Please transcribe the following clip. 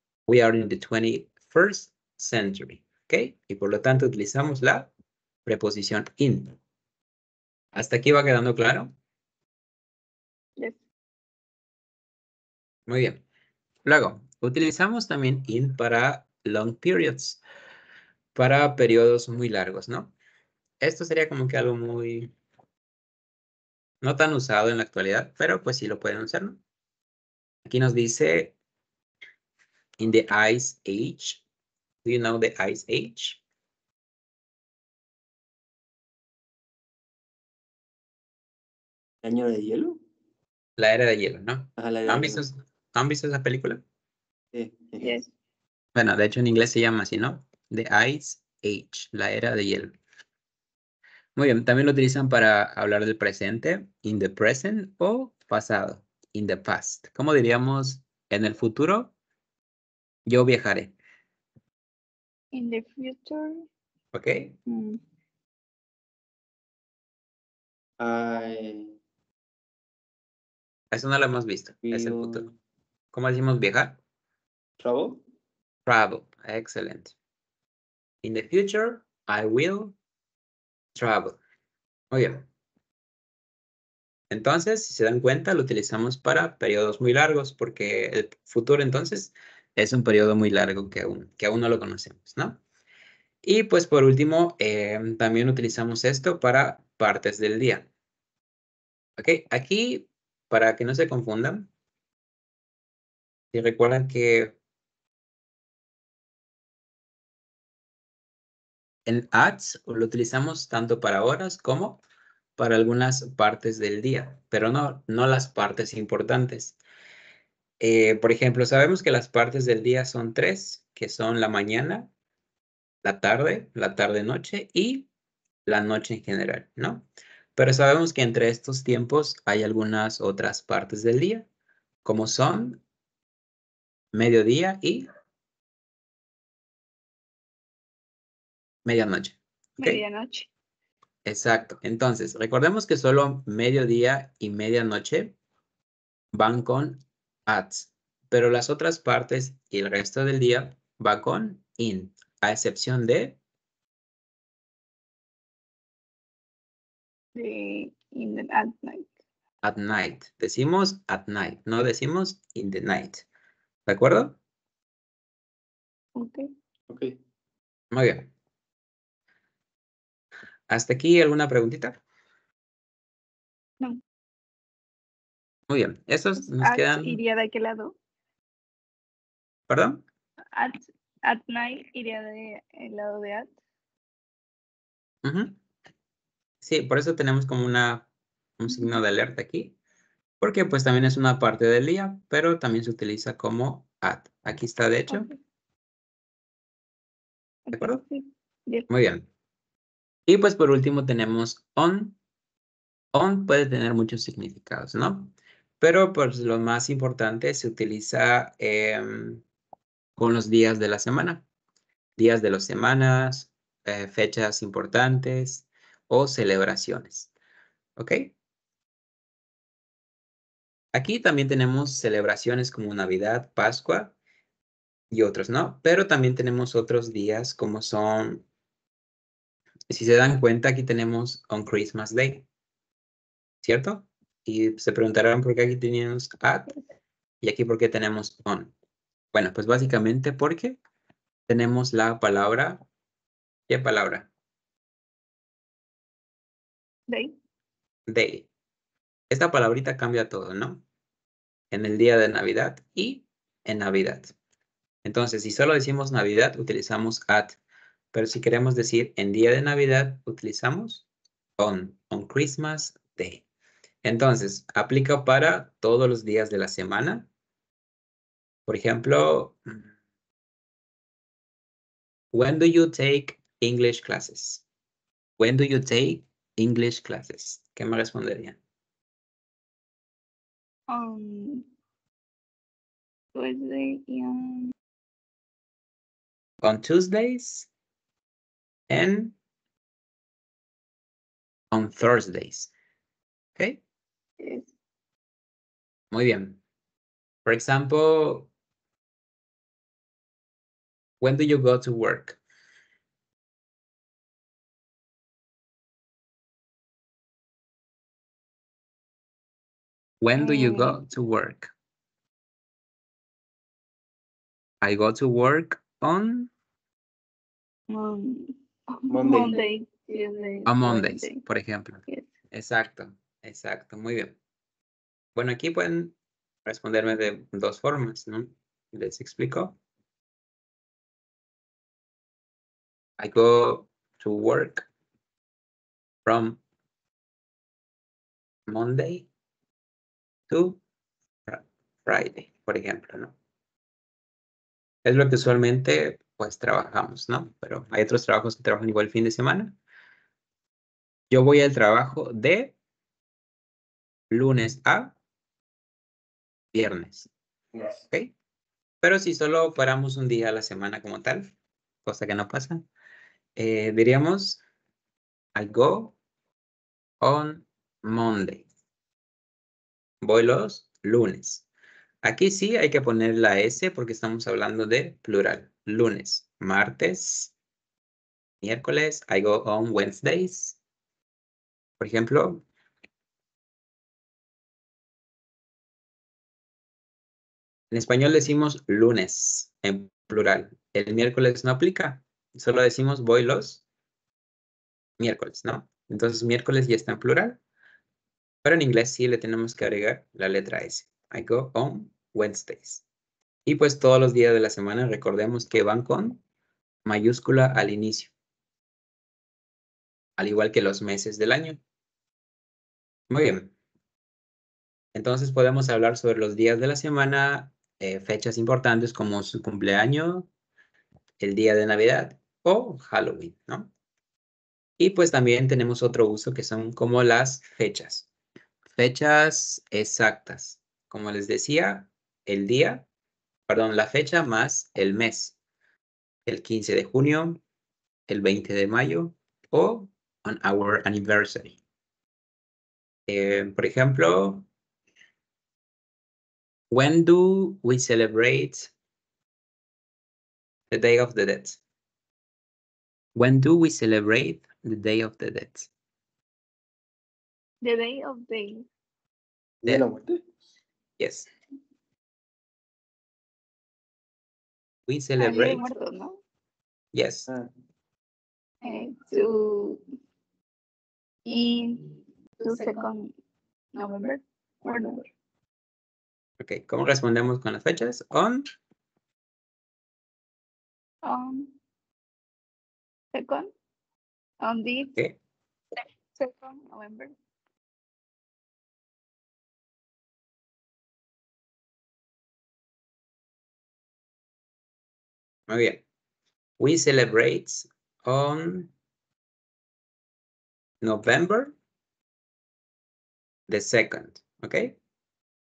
We are in the 21st century, ¿ok? Y por lo tanto utilizamos la preposición in. ¿Hasta aquí va quedando claro? Yes. Muy bien. Luego, utilizamos también in para long periods, para periodos muy largos, ¿no? Esto sería como que algo muy, no tan usado en la actualidad, pero pues sí lo pueden usar, ¿no? Aquí nos dice, in the Ice Age. Do you know the Ice Age? ¿Año de hielo? La era de hielo, ¿no? Ajá, la era ¿Han de visto, hielo. ¿han visto esa película? Sí. Yes. Bueno, de hecho en inglés se llama así, ¿no? The Ice Age, la era de hielo. Muy bien, también lo utilizan para hablar del presente, in the present o pasado, in the past. ¿Cómo diríamos en el futuro? Yo viajaré. In the future. ¿Ok? mm, I Eso no lo hemos visto. Es el futuro. ¿Cómo decimos viajar? travel. Travel. Excelente. In the future, I will travel. Muy bien. Entonces, si se dan cuenta, lo utilizamos para periodos muy largos porque el futuro entonces es un periodo muy largo que aún, que aún no lo conocemos, ¿no? Y pues por último, eh, también utilizamos esto para partes del día. Aquí, para que no se confundan, si recuerdan que en ads lo utilizamos tanto para horas como para algunas partes del día, pero no, no las partes importantes. Eh, por ejemplo, sabemos que las partes del día son tres, que son la mañana, la tarde, la tarde-noche y la noche en general, ¿no? Pero sabemos que entre estos tiempos hay algunas otras partes del día, como son mediodía y medianoche. Medianoche. Exacto. Entonces, recordemos que solo mediodía y medianoche van con ads, pero las otras partes y el resto del día va con in, a excepción de De in the at night. at night. Decimos at night, no decimos in the night. ¿De acuerdo? Okay. Okay. Muy bien. ¿Hasta aquí alguna preguntita? No. Muy bien. Estos nos At quedan. iría de qué lado? ¿Perdón? At, at night iría de el lado de at. Sí, por eso tenemos como una, un signo de alerta aquí, porque pues también es una parte del día, pero también se utiliza como at. Aquí está, de hecho. Ok, acuerdo? sí. Yes. Muy bien. Y pues por último tenemos on. On puede tener muchos significados, ¿no? Pero pues lo más importante se utiliza em, con los días de la semana. Días de las semanas, eh, fechas importantes o celebraciones. ¿Ok? Aquí también tenemos celebraciones como Navidad, Pascua y otros, ¿no? Pero también tenemos otros días como son, si se dan cuenta, aquí tenemos on Christmas Day, ¿cierto? Y se preguntarán por qué aquí tenemos at y aquí por qué tenemos on. Bueno, pues básicamente porque tenemos la palabra, ¿qué palabra? Day. Day. Esta palabrita cambia todo, ¿no? En el día de Navidad y en Navidad. Entonces, si solo decimos Navidad, utilizamos at. Pero si queremos decir en día de Navidad, utilizamos on, on Christmas Day. Entonces, aplica para todos los días de la semana. Por ejemplo, when do you take English classes? When do you take English classes? ¿Qué me responderían? On Tuesday on Tuesdays and on Thursdays. Okay. Muy bien. For example, when do you go to work? When do you go Mm. to work? I go to work on on Monday. Monday, Tuesday, on Mondays, Wednesday. por ejemplo. Yes. Exacto, exacto, muy bien. Bueno, aquí pueden responderme de dos formas, ¿no? Les explico. I go to work from Monday to Fri- Friday, por ejemplo, ¿no? Es lo que usualmente pues trabajamos, ¿no? Pero hay otros trabajos que trabajan igual fin de semana. Yo voy al trabajo de lunes a viernes, Yes. ¿ok? Pero si solo fuéramos un día a la semana como tal, cosa que no pasa, eh, diríamos I go on Monday. Voy los lunes. Aquí sí hay que poner la S porque estamos hablando de plural. Lunes, martes, miércoles. I go on Wednesdays. Por ejemplo, en español decimos lunes en plural. El miércoles no aplica. Solo decimos voy los miércoles, ¿no? Entonces miércoles ya está en plural. Pero en inglés sí le tenemos que agregar la letra S. I go on Wednesdays. Y pues todos los días de la semana recordemos que van con mayúscula al inicio. Al igual que los meses del año. Muy bien. Entonces podemos hablar sobre los días de la semana, eh, fechas importantes como su cumpleaños, el día de Navidad o Halloween, ¿no? Y pues también tenemos otro uso que son como las fechas. Fechas exactas. Como les decía, el día, perdón, la fecha más el mes. El 15 de junio, el 20 de mayo o on our anniversary. Eh, por ejemplo, when do we celebrate the Day of the Dead? When do we celebrate the Day of the Dead? The day of the ¿De la muerte? Yes. We ah, Día de celebrate. Muertos, ¿no? Yes. Ah, Eh, to in to second November or November. Ok, ¿cómo respondemos con las fechas? On. Um, second on the Ok, second November. muy bien. We celebrate on November the second. Ok.